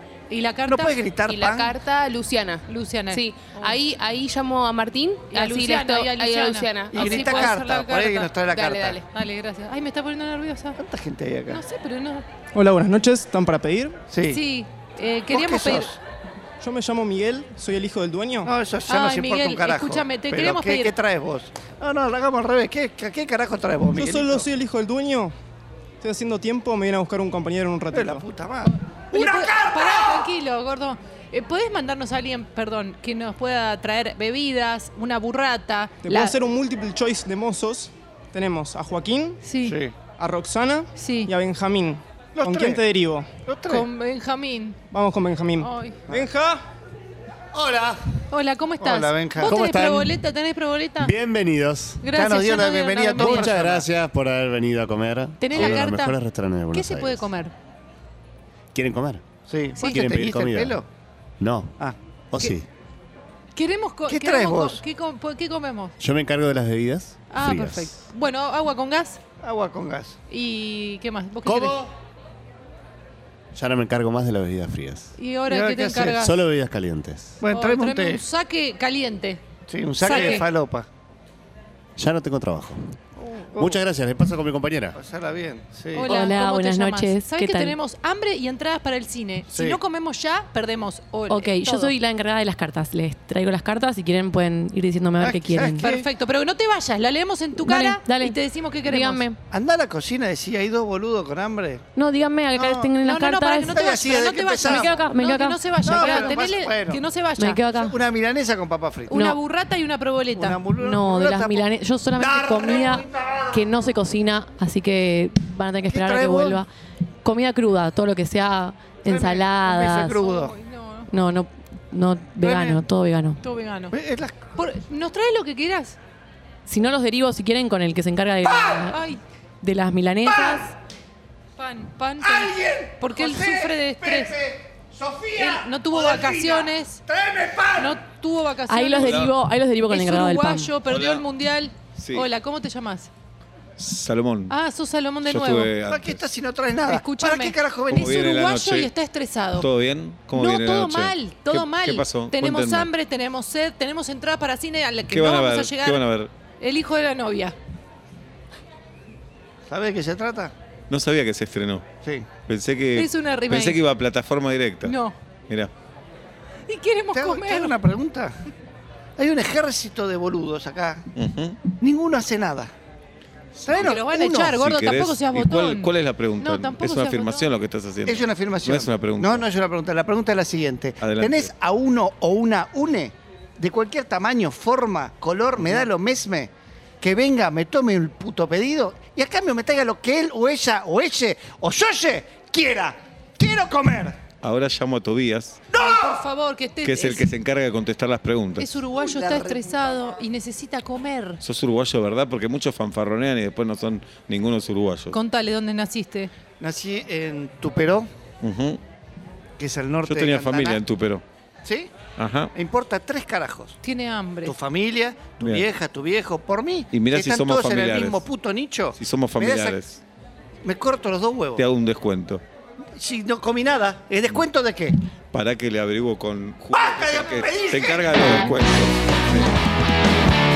Y la carta, ¿No puede gritar y la pan? carta Luciana. Luciana. Sí, Oh. ahí ahí llamo a Martín. Y a así le Luciana, estoy- y a ahí a Luciana. Luciana. Y Así Así grita puedo hacer carta, la por ahí que carta. nos trae la Dale, carta. dale. Dale, gracias. Ay, me está poniendo nerviosa. ¿Cuánta gente hay acá? No sé, pero no. Hola, buenas noches. ¿Están para pedir? Sí. Sí, eh, ¿Vos queríamos qué pedir. sos? Yo me llamo Miguel, soy el hijo del dueño. No, eso ya nos Ay, importa Miguel, un carajo. escúchame, te Pero queremos ¿qué, pedir- ¿Qué traes vos? No, no, lo hagamos al revés. ¿Qué, qué, qué carajo traes vos, Yo Miguelito? solo soy el hijo del dueño. Estoy haciendo tiempo, me viene a buscar un compañero en un Eh, la ratito. puta madre. ¡Una carta! Pará, tranquilo, gordo. Eh, ¿Podés mandarnos a alguien, perdón, que nos pueda traer bebidas, una burrata? Te la- puedo hacer un multiple choice de mozos. Tenemos a Joaquín, Sí. Sí. a Roxana Sí. y a Benjamín. Los ¿Con tres. quién te derivo? Los tres. Con Benjamín. Vamos con Benjamín. Oh. Ay. Benja, Hola. Hola, ¿cómo estás? Hola, Benja. ¿Vos ¿Cómo tenés están? proboleta? ¿Tenés proboleta? Bienvenidos. Gracias. Ya nos dio la dieron bienvenida a la todos. Muchas personas. gracias por haber venido a comer. ¿Tenés a la uno de los carta? mejores restaurantes de Buenos ¿Qué se Aires. puede comer? ¿Quieren comer? Sí. ¿Vos te ¿Quieren pedir teñiste el comida? pelo? No. Ah. ¿O sí? Queremos co- ¿Qué queremos traes co- vos? ¿qué, com- po- qué comemos? Yo me encargo de las bebidas. Ah, frías. perfecto. Bueno, agua con gas Agua con gas. y ¿qué más? ¿Vos qué ¿Cómo? Ya no me encargo más de las bebidas frías. querés? ¿Y ¿Y ahora ahora qué te qué haces? encargas? Solo bebidas calientes. Bueno, Oh, traeme un tráeme té. un saque caliente. Sí, un saque, saque. de falopa. Ya no tengo trabajo. Uh, Oh. Muchas gracias. Les paso con mi compañera. Pasala bien. Sí. Hola, Hola, ¿cómo te buenas llamas? noches, ¿Sabés ¿qué que tal? tenemos hambre y entradas para el cine? Si Sí. no comemos ya, perdemos hor- Ok, eh, yo todo. soy la encargada de las cartas. Les traigo las cartas. Si quieren, pueden ir diciéndome a ver Ah, qué quieren. ¿sabes Perfecto, pero no te vayas, la leemos en tu Dale, cara dale. y te decimos qué queremos. Díganme. Anda a la cocina y decís, hay dos boludos con hambre. No, díganme, acá No, tienen No, las no, no, para cartas. que no te Ay, vayas, así, pero desde no que te vayas. empezamos. Me quedo acá, me No, quedo acá. Que no se vaya, No, quedá, pero pasa- tenele- bueno. que no se vaya. Me quedo acá. Una milanesa con papa frita. Una No. burrata y una proboleta. Una boluda- no, de boluda las tampoco. milanes. Yo solamente Dale, comida que no se cocina, así que van a tener que ¿Qué esperar a traes que vos? vuelva. Comida cruda, todo lo que sea Tráeme Un bife ensaladas. crudo. Ay, No, no, no, no, vegano, todo vegano. todo vegano. Eh, es la- Por- ¿Nos traes lo que quieras? Si no, los derivo, si quieren, con el que se encarga de, ¡Ah! Ay, de las milanesas. pan, pan. pan. Porque él sufre de estrés. Sofía. Él no tuvo vacaciones. pan. No tuvo vacaciones. Ahí los derivo, ahí los derivo con el es encargado del pan. uruguayo, perdió Hola. el mundial. Sí. Hola, ¿cómo te llamas? Salomón. Ah, sos Salomón de Yo nuevo. estuve ¿Para qué antes. estás si no traes nada? Escúchame. Ah, ¿Para qué carajo ¿Cómo Es venís? viene? la uruguayo noche? y está estresado. ¿Todo bien? ¿Cómo no, viene la todo noche? mal, todo ¿Qué- mal. ¿Qué pasó? Tenemos Cuéntenme. hambre, tenemos sed, tenemos entradas para cine a la que ¿Qué no van a vamos a ver? llegar. ¿Qué van a ver? El hijo de la novia. ¿Sabés de qué se trata? No sabía que se estrenó. Sí. Pensé que Es una remake. pensé que iba a plataforma directa. No. Mirá. Y queremos ¿Te hago, te comer. hago una pregunta? Hay un ejército de boludos acá. Ujú. Ninguno hace nada. Traenos que los van a uno, echar, si gordo, Si querés. tampoco seas ¿Y botón. cuál, cuál es la pregunta? No, tampoco ¿Es una seas afirmación botón. lo que estás haciendo? Es una afirmación. No es una pregunta. No, no es una pregunta. La pregunta es la siguiente. Adelante. ¿Tenés a uno o una une de cualquier tamaño, forma, color, me da lo mesme? Que venga, me tome un puto pedido y a cambio me traiga lo que él o ella o ella o soye quiera. ¡Quiero comer! Ahora llamo a Tobías, Ay, por favor, que esté. que es el que se encarga de contestar las preguntas. es Uy, uruguayo, la está reputa estresado y necesita comer. Sos uruguayo, ¿verdad? Porque muchos fanfarronean y después no son ningunos uruguayos. Contale dónde naciste. Nací en Tuperó, Ujú. que es el norte Yo tenía de Cantaná. familia en Tupero. ¿Sí? Ajá. Me importa tres carajos. Tiene hambre. Tu familia, tu Bien. vieja, tu viejo, por mí. Y mirá que si están somos todos en familiares. el mismo puto nicho. Si somos me das a- familiares, Me, corto los dos huevos. te hago un descuento. Si no comí nada, ¿el descuento de qué? Para que le averiguo con Julio, ¡Basta que es el de que pedir se gente! encarga de los descuentos.